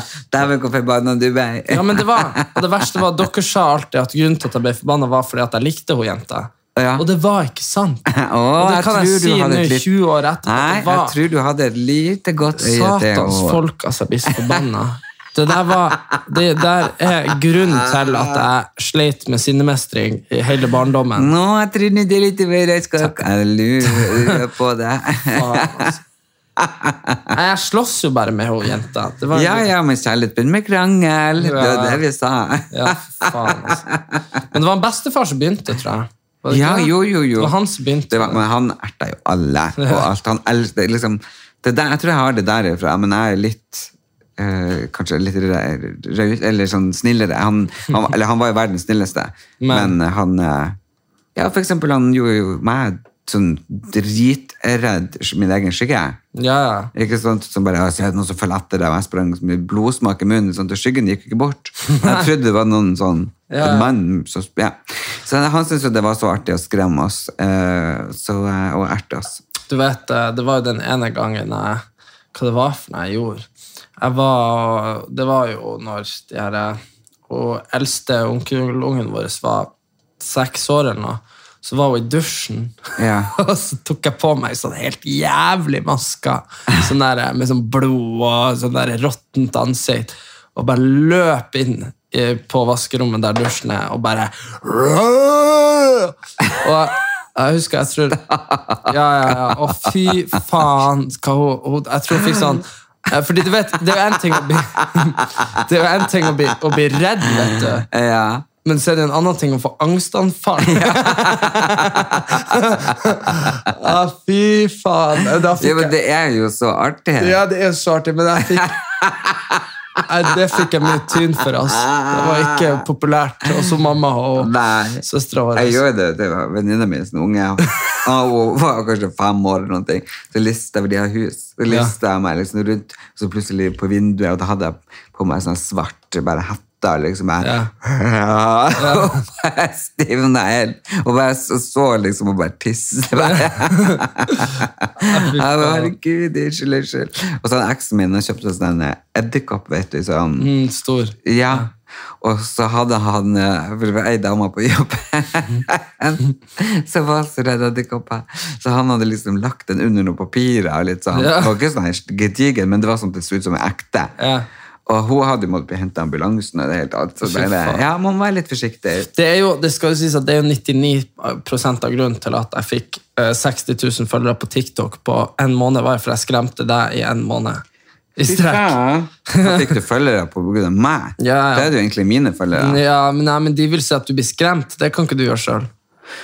Dæven, hvor forbanna du ble. Ja, men det var, og det verste var at dere sa alltid at grunnen til at jeg ble forbanna, var fordi at jeg likte hun jenta. Ja. Og det var ikke sant. Å, og det kan jeg, tror du si hadde nå, et litt- 20 år etter. Nei, at det jeg var tror du hadde et lite godt øye til Satans å folk, altså. Jeg blir så forbanna. Det der, var, det der er grunnen til at jeg sleit med sinnemestring i hele barndommen. Nå, jeg tror nå det er litt mer jeg skal Jeg lurer på det. Faen, altså. Nei, Jeg slåss jo bare med hun jenta. Det var Ja, ja, men kjærlighet begynner med krangel. Det var Ja. det vi sa. Ja, fy faen, altså. Men det var en bestefar som begynte, tror jeg. Var det ikke Ja, det? jo, jo, jo. Det var han som begynte. Det var, men han erta jo alle og alt. Han elsket det, liksom, det der, Jeg tror jeg har det derifra, men jeg er litt eh, kanskje litt ra- raus, eller sånn snillere. Han, han, eller han var jo verdens snilleste, men, Men- han eh, Ja, for eksempel, han gjorde jo meg sånn dritredd min egen skygge. Ja, ja. Ikke sant, som bare, altså, jeg ser noen som følger etter deg, og jeg sprang med blodsmak i munnen, sånn at skyggen gikk ikke bort. Jeg trodde det var noen sånn, Ja. en mann som, ja. Så han syntes jo det var så artig å skremme oss, eh, så, eh, og erte oss. Du vet, eh, det var jo den ene gangen jeg Hva det var for noe jeg gjorde? Jeg var Det var jo når de her eh, Og eldste onkelungen vår var seks år eller noe. Så var hun i dusjen, Ja. og så tok jeg på meg sånn helt jævlig maska. Sånn der, eh, med sånn blod og sånn der råttent ansikt. Og bare løp inn i- på vaskerommet der dusjen er, og bare Og jeg husker jeg tror ja, ja, ja. Og fy faen hva hun, hun, Jeg tror hun fikk sånn eh, Fordi du vet, det er jo en ting å bli Det er jo en ting å bli, å bli redd, vet du Ja. Men så er det en annen ting å få angstanfall Ja, Ah, fy faen Eh, Da ja, fikk men jeg det er jo så artig. Ja, det er så artig, men jeg fikk Nei, det fikk jeg mye tyn for, ass Det var ikke populært Også mamma og Nei. søstra vår Jeg gjorde det til venninna mi, sånn unge. Og Hun var kanskje fem år eller noen ting. Så lista vi de her hus. Så lista jeg meg liksom rundt, og så plutselig på vinduet, og da hadde jeg på meg sånn svart bare hette. Liksom bare, Og bare stivna helt. Og bare så, så liksom og bare tisse. Bare. Jeg bare, Herregud, unnskyld, unnskyld. Og så hadde eksen min han kjøpte sånn en edderkopp, vet du. sånn... mm, Stor Ja. Og så hadde han eh, For det var ei dame på jobb Mhm. som var så redd edderkopper. Så han hadde liksom lagt den under noen papirer. og Litt sånn. Ja. Det var ikke sånn her gedigen, men det var sånn at det så ut som en ekte. Ja. Og hun hadde måttet bli hentet i ambulansen. og det hele tatt. Så Fy bare, faen. ja, man må være litt forsiktig. det er jo, det skal jo sies at det er jo 99 av grunnen til at jeg fikk eh, 60 000 følgere på TikTok på en måned, var jo for jeg skremte deg i en måned. I strekk. Da fikk du følgere på grunn av meg. Ja, ja. Det er jo egentlig mine følgere. Ja, men, nei, men de vil si at du blir skremt. Det kan ikke du gjøre sjøl.